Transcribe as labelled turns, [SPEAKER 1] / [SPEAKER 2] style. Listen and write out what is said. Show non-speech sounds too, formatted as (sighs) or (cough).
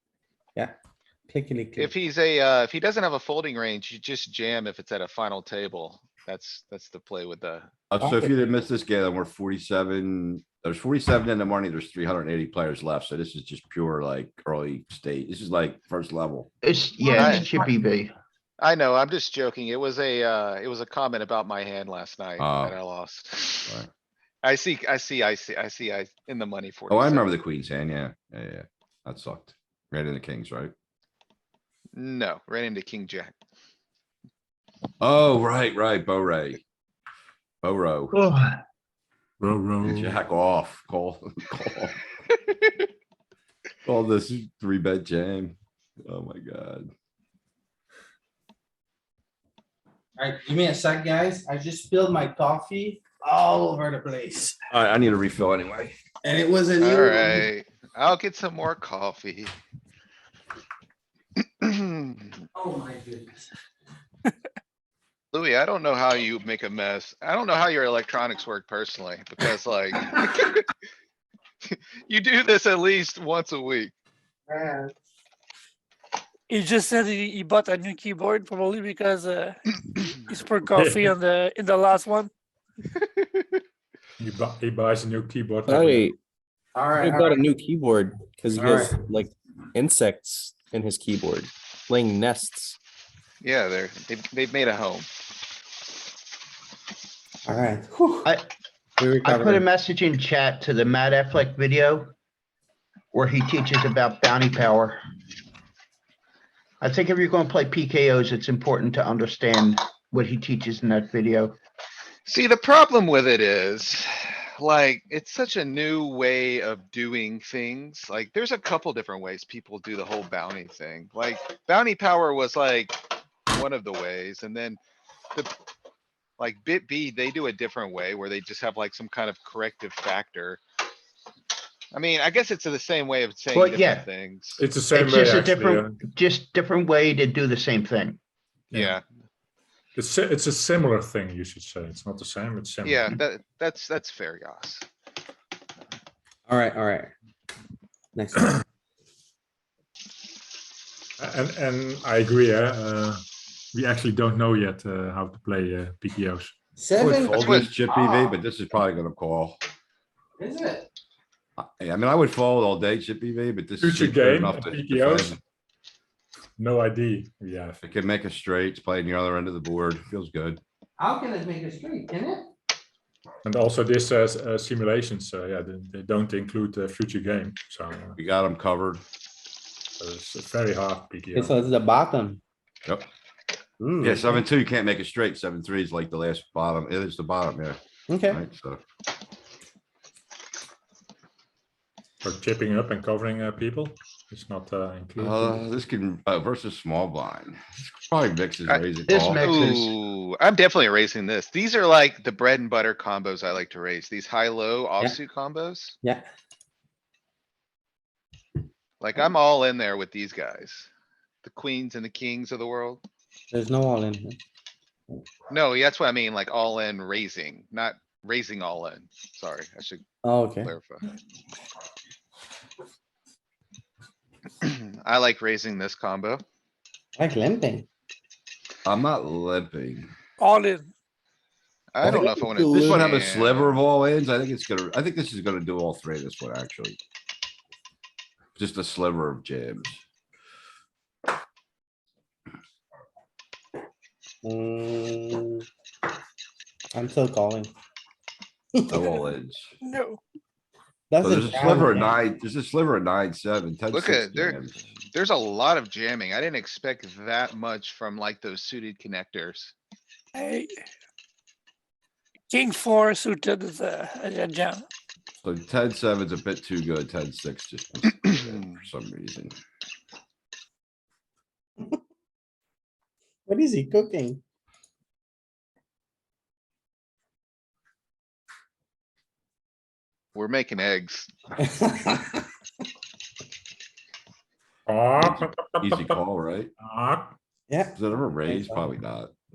[SPEAKER 1] Yeah, clickety
[SPEAKER 2] If
[SPEAKER 1] click.
[SPEAKER 2] he's a, uh, if he doesn't have a folding range, you just jam if it's at a final table. That's, that's the play with the,
[SPEAKER 3] Uh, so if
[SPEAKER 1] Pocket
[SPEAKER 3] you didn't miss this game, then we're forty-seven, there's forty-seven in the morning, there's three hundred and eighty players left, so this is just pure like early state, this is like first level.
[SPEAKER 4] It's, yeah,
[SPEAKER 2] I-
[SPEAKER 4] it's chippy V.
[SPEAKER 2] I know, I'm just joking. It was a, uh, it was a comment about my hand last night
[SPEAKER 3] Oh.
[SPEAKER 2] that I lost.
[SPEAKER 3] Right.
[SPEAKER 2] (laughs) I see, I see, I see, I see, I, in the money for.
[SPEAKER 3] Oh, I remember the queen's hand, yeah, yeah, yeah, that sucked. Right in the kings, right?
[SPEAKER 2] No, ran into king
[SPEAKER 3] (laughs)
[SPEAKER 2] jack.
[SPEAKER 3] Oh, right, right, Bo Ray. Bo (sighs) Row,
[SPEAKER 4] Oh,
[SPEAKER 5] Row,
[SPEAKER 6] Oh.
[SPEAKER 5] row.
[SPEAKER 3] jack off, call, (laughs) call. All this is three bet jam, oh my god.
[SPEAKER 6] Alright, give me a sec, guys. I just spilled my coffee all over the place.
[SPEAKER 3] Alright, I need a refill anyway.
[SPEAKER 6] And it was a new one.
[SPEAKER 2] Alright, I'll get some more coffee. (clears throat)
[SPEAKER 6] Oh my goodness.
[SPEAKER 2] Louis, I don't know how you make a mess. I don't know how your electronics work personally, because like. (laughs) You do this at least once a week.
[SPEAKER 7] He just said he, he bought a new keyboard probably because uh, he spilled coffee on the in the last one.
[SPEAKER 5] He, bu- he buys a new keyboard. every
[SPEAKER 8] Sorry, I
[SPEAKER 6] Alright,
[SPEAKER 8] got a new keyboard because he
[SPEAKER 6] All
[SPEAKER 8] has like insects in his keyboard, laying nests.
[SPEAKER 2] Yeah, they're, they've, they've made a home.
[SPEAKER 6] alright.
[SPEAKER 4] I- I put a message in chat to the Matt Affleck video where he teaches about bounty power. I think if you're gonna play PKOs, it's important to understand what he teaches in that video.
[SPEAKER 2] See, the problem with it is, like, it's such a new way of doing things. Like, there's a couple different ways people do the whole bounty thing. Like, bounty power was like one of the ways, and then the like bit B, they do a different way where they just have like some kind of corrective factor. I mean, I guess it's the same way of saying
[SPEAKER 4] Well, yeah.
[SPEAKER 2] different things.
[SPEAKER 5] It's the same
[SPEAKER 4] It's
[SPEAKER 5] way,
[SPEAKER 4] just a
[SPEAKER 5] actually. uh, yeah.
[SPEAKER 4] different, just different way to do the same thing.
[SPEAKER 2] Yeah,
[SPEAKER 5] It's, si- it's a similar thing, you should say. It's not the same, it's similar.
[SPEAKER 2] yeah, that, that's, that's fair, Yoss.
[SPEAKER 6] Alright, alright. Next. one.
[SPEAKER 5] And, and I agree, eh, uh, we actually don't know yet, uh, how to play, uh, PKOs.
[SPEAKER 3] Would
[SPEAKER 6] (clears throat) Seven,
[SPEAKER 3] fold
[SPEAKER 2] what-
[SPEAKER 3] this chip EV, but this is probably gonna call.
[SPEAKER 6] is it?
[SPEAKER 3] I I mean, I would fold all day chip EV, but this.
[SPEAKER 5] Future
[SPEAKER 3] is good
[SPEAKER 5] game,
[SPEAKER 3] enough to
[SPEAKER 5] uh, PKOs.
[SPEAKER 3] defend.
[SPEAKER 5] No ID, we have.
[SPEAKER 3] It can make a straight, it's playing the other end of the board, feels good.
[SPEAKER 6] How can it make a street, can it?
[SPEAKER 5] And also this says, uh, simulations, uh, yeah, they, they don't include, uh, future game, so, uh,
[SPEAKER 3] We got them covered.
[SPEAKER 5] so it's a very hard
[SPEAKER 6] Okay, So
[SPEAKER 5] PKO.
[SPEAKER 6] it's the bottom. Mm.
[SPEAKER 3] Yep.
[SPEAKER 6] Ooh,
[SPEAKER 3] Yeah, seven, two, you can't make it straight. Seven, three is like the last bottom. It is the bottom, yeah.
[SPEAKER 6] Okay,
[SPEAKER 3] Right, so
[SPEAKER 5] So chipping up and covering, uh, people, it's not, uh, included.
[SPEAKER 3] uh, this can uh, versus small blind. Probably mixes
[SPEAKER 2] I-
[SPEAKER 3] raising
[SPEAKER 4] this
[SPEAKER 3] call.
[SPEAKER 4] mix- Texas.
[SPEAKER 2] Ooh, I'm definitely raising this. These are like the bread and butter combos I like to raise, these high-low offsuit combos.
[SPEAKER 6] yeah.
[SPEAKER 2] Like I'm all in there with these guys. The queens and the kings of the world.
[SPEAKER 6] There's no all in. here.
[SPEAKER 2] No, that's what I mean, like all in raising, not raising all in. Sorry, I should
[SPEAKER 6] Oh, Okay,
[SPEAKER 2] clarify. (clears throat) I like raising this combo.
[SPEAKER 6] like limping.
[SPEAKER 3] I'm not limping.
[SPEAKER 7] All in.
[SPEAKER 2] I don't know if I wanna.
[SPEAKER 3] This one have a
[SPEAKER 2] jam.
[SPEAKER 3] sliver of all ends. I think it's gonna, I think this is gonna do all three of this one, actually. Just a sliver of jams.
[SPEAKER 6] Hmm. I'm still calling.
[SPEAKER 3] No all ends.
[SPEAKER 7] No.
[SPEAKER 3] So there's a
[SPEAKER 6] Doesn't
[SPEAKER 3] sliver of
[SPEAKER 6] sound right.
[SPEAKER 3] nine, there's a sliver of nine, seven, ten,
[SPEAKER 2] Look
[SPEAKER 3] six
[SPEAKER 2] at, there-
[SPEAKER 3] jams.
[SPEAKER 2] There's a lot of jamming. I didn't expect that much from like those suited connectors.
[SPEAKER 7] Hey. King four suited is a, a- a jam.
[SPEAKER 3] So ten, seven's a bit too good. Ten,
[SPEAKER 2] (clears throat)
[SPEAKER 3] six just was too good for some reason.
[SPEAKER 6] What is he cooking? (laughs)
[SPEAKER 2] We're making eggs.
[SPEAKER 3] Easy call, right?
[SPEAKER 6] Yeah,
[SPEAKER 3] Is it ever raised? Probably not.